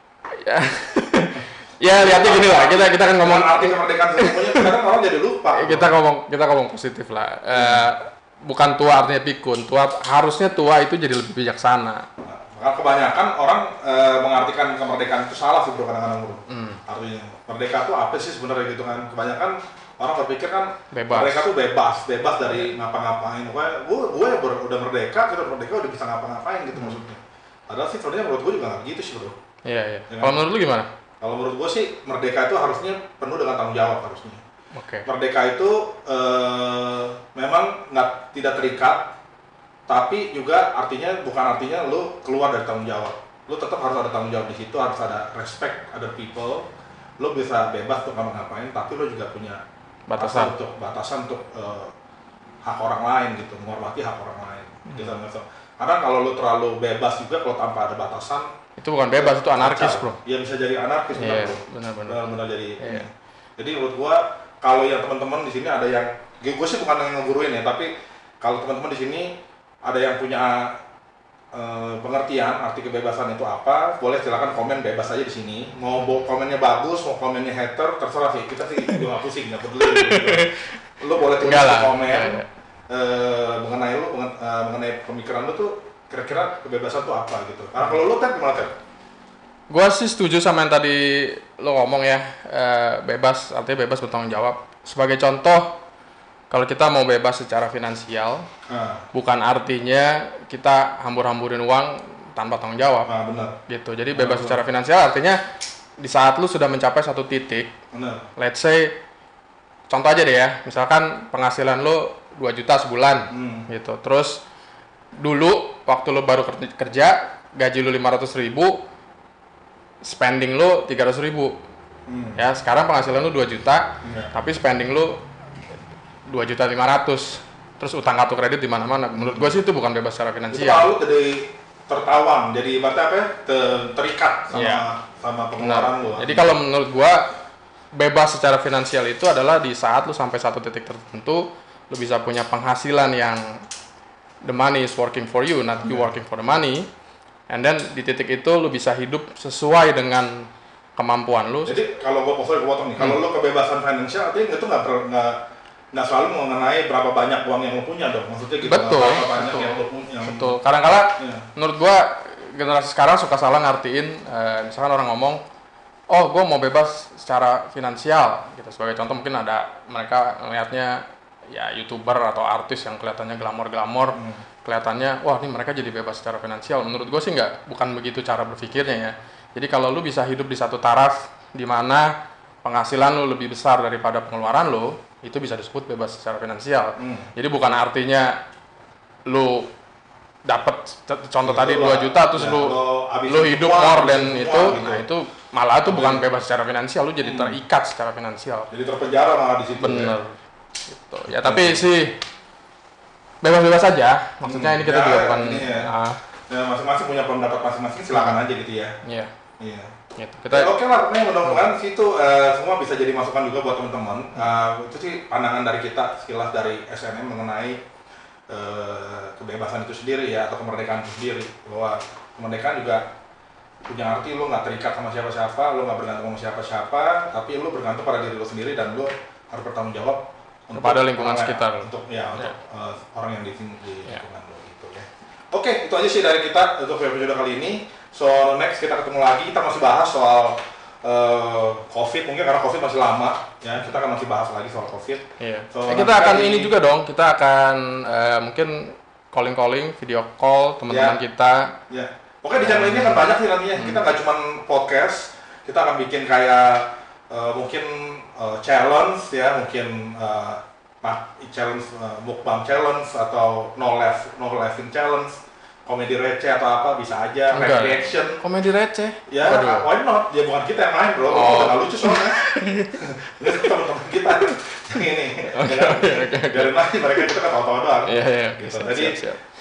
ya lihatnya gini lah. Kita kita kan ngomong Ngomong arti kemerdekaan sesungguhnya kadang orang jadi lupa. Eh, kita ngomong kita ngomong positif lah Eh, bukan tua artinya pikun tua harusnya tua itu jadi lebih bijaksana Nah, Maka kebanyakan orang eh, mengartikan kemerdekaan itu salah sih, Bro, kadang-kadang, Bro. Artinya merdeka tuh apa sih sebenarnya gitu kan? Kebanyakan orang berpikir kan Bebas. merdeka tuh bebas, bebas dari ngapa-ngapain. Gue gue gue ber- udah merdeka, kita udah merdeka udah bisa ngapa-ngapain gitu maksudnya. Padahal sih sebenarnya menurut gue juga nggak gitu sih, Bro. iya iya Dengan- kalau menurut lu gimana Kalau menurut gue sih merdeka itu harusnya penuh dengan tanggung jawab harusnya. oke Merdeka itu eh, memang nggak tidak terikat, tapi juga artinya bukan artinya lu keluar dari tanggung jawab. Lu tetap harus ada tanggung jawab di situ, harus ada respect other people. Lu bisa bebas untuk ngapain, tapi lu juga punya Batasan. untuk batasan untuk eh, hak orang lain gitu, menghormati hak orang lain. Hmm. Gitu, gitu. Karena kalau lu terlalu bebas juga, kalau tanpa ada batasan, itu bukan bebas itu anarkis kacau. bro Iya bisa jadi anarkis benar, iya bro benar-benar benar-benar jadi Iya. ini. jadi menurut gua kalau yang teman-teman di sini ada yang gue sih bukan yang ngeguruin ya tapi kalau teman-teman di sini ada yang punya eh, pengertian arti kebebasan itu apa boleh silakan komen bebas aja di sini mau bo- komennya bagus mau komennya hater terserah sih kita sih juga nggak pusing nggak peduli lo boleh tulis Enggak di lah. komen Iya, iya. eh, mengenai lo mengen- eh, mengenai pemikiran lo tuh kira-kira kebebasan tuh apa gitu karena kalau lo kan gimana kan gue sih setuju sama yang tadi lo ngomong ya eh, bebas artinya bebas bertanggung jawab sebagai contoh kalau kita mau bebas secara finansial nah, bukan artinya kita hambur-hamburin uang tanpa tanggung jawab nah benar gitu jadi bebas secara finansial artinya di saat lu sudah mencapai satu titik benar let's say contoh aja deh ya misalkan penghasilan lu 2 juta sebulan Hmm. gitu terus dulu waktu lu baru ker- kerja gaji lu 500 ribu spending lu 300 ribu Hmm. ya sekarang penghasilan lu 2 juta Iya. tapi spending lu 2 juta 500 terus utang kartu kredit di mana mana menurut gua sih itu bukan bebas secara itu finansial lalu jadi tertawan jadi ibaratnya apa ya te- terikat sama Iya. sama pengeluaran Benar. lu Jadi kalau menurut gua bebas secara finansial itu adalah di saat lu sampai satu titik tertentu lu bisa punya penghasilan yang the money is working for you, not you working for the money. And then di titik itu lu bisa hidup sesuai dengan kemampuan lu. jadi kalau gua sorry gua potong nih Hmm. kalau lu kebebasan finansial artinya itu nggak per- nggak nggak selalu mengenai berapa banyak uang yang lu punya dong maksudnya gitu Betul, berapa banyak betul. yang lu punya yang- Betul. Kadang-kala Iya. menurut gua generasi sekarang suka salah ngartiin eh, misalkan orang ngomong oh gua mau bebas secara finansial gitu sebagai contoh mungkin ada mereka melihatnya ya youtuber atau artis yang kelihatannya glamor-glamor kelihatannya wah ini mereka jadi bebas secara finansial menurut gue sih nggak bukan begitu cara berpikirnya ya jadi kalau lu bisa hidup di satu taraf di mana penghasilan lu lebih besar daripada pengeluaran lu itu bisa disebut bebas secara finansial Hmm. jadi bukan artinya lu dapat c- contoh Betul tadi lah. 2 juta terus Ya, lu lo habisin lu hidup semua, more habisin than semua, itu gitu. Iya. Hmm. nah itu malah itu bukan bebas secara finansial lu jadi terikat secara finansial Iya. jadi terpenjara malah di situ ya. bener gitu ya tapi sih bebas-bebas aja. Maksudnya Hmm, ini ya, kita juga bukan ini ya. ah, Ya, masing-masing punya pendapat masing-masing silakan aja gitu ya. iya, Iya. gitu. Kita Ya, Oke lah, pokoknya mudah-mudahan sih itu eh, semua bisa jadi masukan juga buat teman-teman. Eh, itu sih pandangan dari kita sekilas dari SNM mengenai eh, kebebasan itu sendiri ya atau kemerdekaan itu sendiri bahwa kemerdekaan juga punya arti lu nggak terikat sama siapa-siapa, lu nggak bergantung sama siapa-siapa, tapi lu bergantung pada diri lu sendiri dan lu harus bertanggung jawab untuk Pada lingkungan orang lain, sekitar. untuk ya untuk eh, orang yang di, di Ya. lingkungan lu gitu ya. Oke, itu aja sih dari kita untuk episode kali ini. So next kita ketemu lagi, kita masih bahas soal eh, COVID mungkin karena COVID masih lama ya kita akan masih bahas lagi soal COVID. Iya. So, Eh, kita nanti akan kali- ini juga dong. Kita akan eh, mungkin calling calling, video call teman-teman Ya. kita. Ya, oke di channel ini akan banyak sih nantinya. Kita nggak cuma podcast, kita akan bikin kayak eh, mungkin eh, challenge ya, mungkin eh, mak- challenge eh, mukbang challenge atau no laugh no laughing challenge, komedi receh atau apa bisa aja, Enggak. reaction. Komedi receh. Ya, Waduh. why not? Ya bukan kita yang main bro, Oh. udah nggak lucu soalnya. Ini teman-teman kita yang ini. Oh, Biarin aja mereka kita ketawa-tawa doang. Iya iya. Gitu. Siap, Jadi, siap, siap.